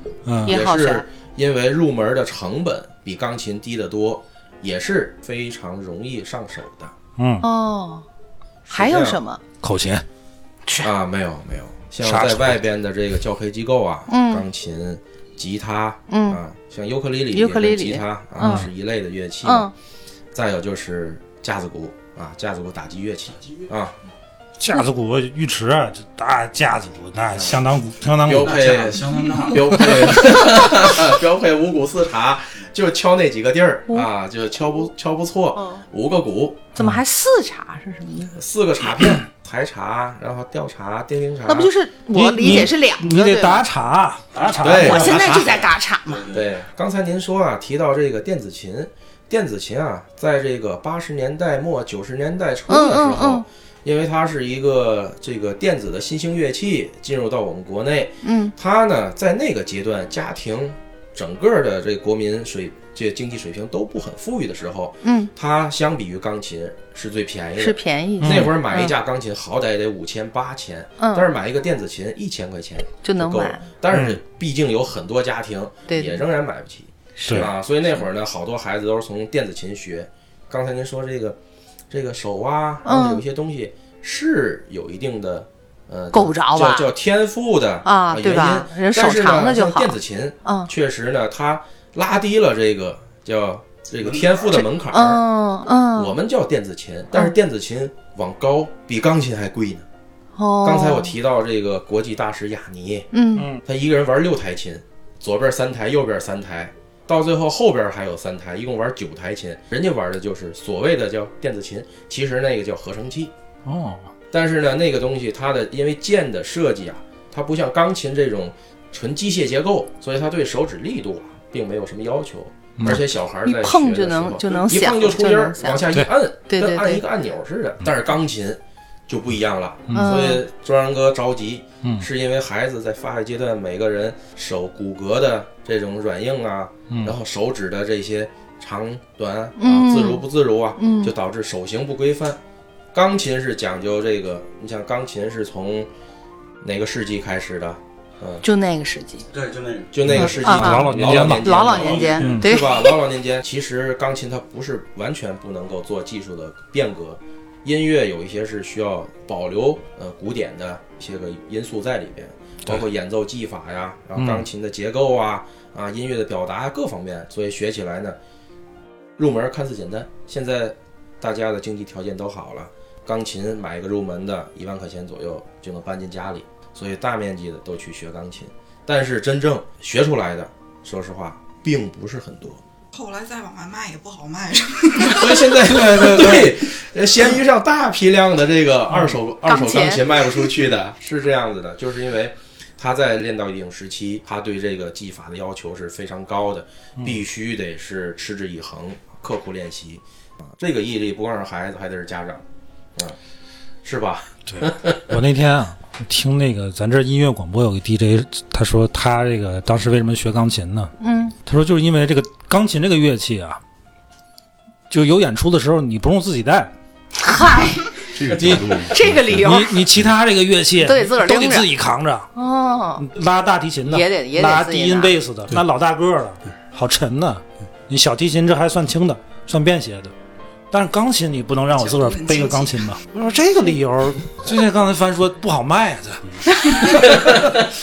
嗯也好学啊是因为入门的成本比钢琴低得多，也是非常容易上手的嗯，哦，还有什么？口琴，啊。没有没有，像啥在手外边的这个教培机构啊，嗯钢琴、吉他，嗯啊，像尤克里里、尤克里里吉他嗯啊是一类的乐器。嗯，再有就是架子鼓啊，架子鼓打击乐器啊，架子鼓、浴池啊，这大架子鼓那相当鼓，相当嗯标鼓。配相当大。啊标配 标配五谷四茶，就敲那几个地儿啊，就敲不敲不错嗯，五个鼓，怎么还四茶是什么意思？四个茶片， 台茶，然后调茶、丁丁茶，那不就是你我理解是两个？你你得对吧打岔，打岔。对我现在就在打岔嘛。对，刚才您说啊，提到这个电子琴，电子琴啊，在这个八十年代末九十年代初的时候，嗯嗯嗯因为它是一个这个电子的新兴乐器进入到我们国内，嗯，它呢在那个阶段，家庭整个的这国民水这经济水平都不很富裕的时候，嗯，它相比于钢琴是最便宜的，是便宜哎那会儿买一架钢琴好歹得五千八千，嗯但是买一个电子琴一千块钱就能够了买。但是毕竟有很多家庭对对也仍然买不起，是啊，所以那会儿呢，好多孩子都是从电子琴学。刚才您说这个这个手啊，然嗯后有一些东西是有一定的呃够不着吧叫叫天赋的啊呃对吧原因人手但是呢长了就像好电子琴嗯确实呢，它拉低了这个叫这个天赋的门槛儿。嗯嗯，啊我们叫电子琴，但是电子琴往高比钢琴还贵呢。哦，刚才我提到这个国际大师雅尼，嗯他一个人玩六台琴，左边三台，右边三台，到最后后边还有三台，一共玩九台琴。人家玩的就是所谓的叫电子琴，其实那个叫合成器。哦，但是呢，那个东西它的因为键的设计啊，它不像钢琴这种纯机械结构，所以它对手指力度啊并没有什么要求。而且小孩儿在一碰学的就能时候就能一响碰就出就音儿能，响往下一摁，对对跟对按一个按钮似的。但是钢琴就不一样了，嗯所以周然哥着急，嗯是因为孩子在发育阶段，每个人手骨骼的这种软硬啊，然后手指的这些长短啊，嗯自如不自如啊，嗯就导致手型不规范。钢琴是讲究这个，你像钢琴是从哪个世纪开始的？就那个时期，对，就那个。就那个世纪嗯啊老老年间吧年老老年间，嗯对是，吧？老老年间，其实钢琴它不是完全不能够做技术的变革，音乐有一些是需要保留呃古典的一些个因素在里边，包括演奏技法呀，然后钢琴的结构啊、啊音乐的表达各方面，所以学起来呢，入门看似简单。现在大家的经济条件都好了，钢琴买一个入门的，一万块钱左右就能搬进家里，所以大面积的都去学钢琴。但是真正学出来的，说实话，并不是很多。后来再往外卖也不好卖，是吧？ 所以现在对对对，呃闲鱼上大批量的这个二手二手钢琴钢琴卖不出去的，是这样子的，就是因为他在练到一定时期，他对这个技法的要求是非常高的，必须得是持之以恒、刻苦练习啊。这个毅力不光是孩子，还得是家长，啊，是吧？我那天啊，听那个咱这音乐广播有个 DJ，他说他这个当时为什么学钢琴呢？嗯，他说就是因为这个钢琴这个乐器啊，就有演出的时候你不用自己带，嗨，这个角度， 这个理由你你其他这个乐器都得自个儿都拎得着自己扛着，哦，拉大提琴的也得也得拉自己低音拿贝斯的，拉老大个儿的，好沉呐、你小提琴这还算轻的，算便携的。但是钢琴你不能让我自个儿背个钢琴吧？我说这个理 由，最近刚才翻说不好卖啊，这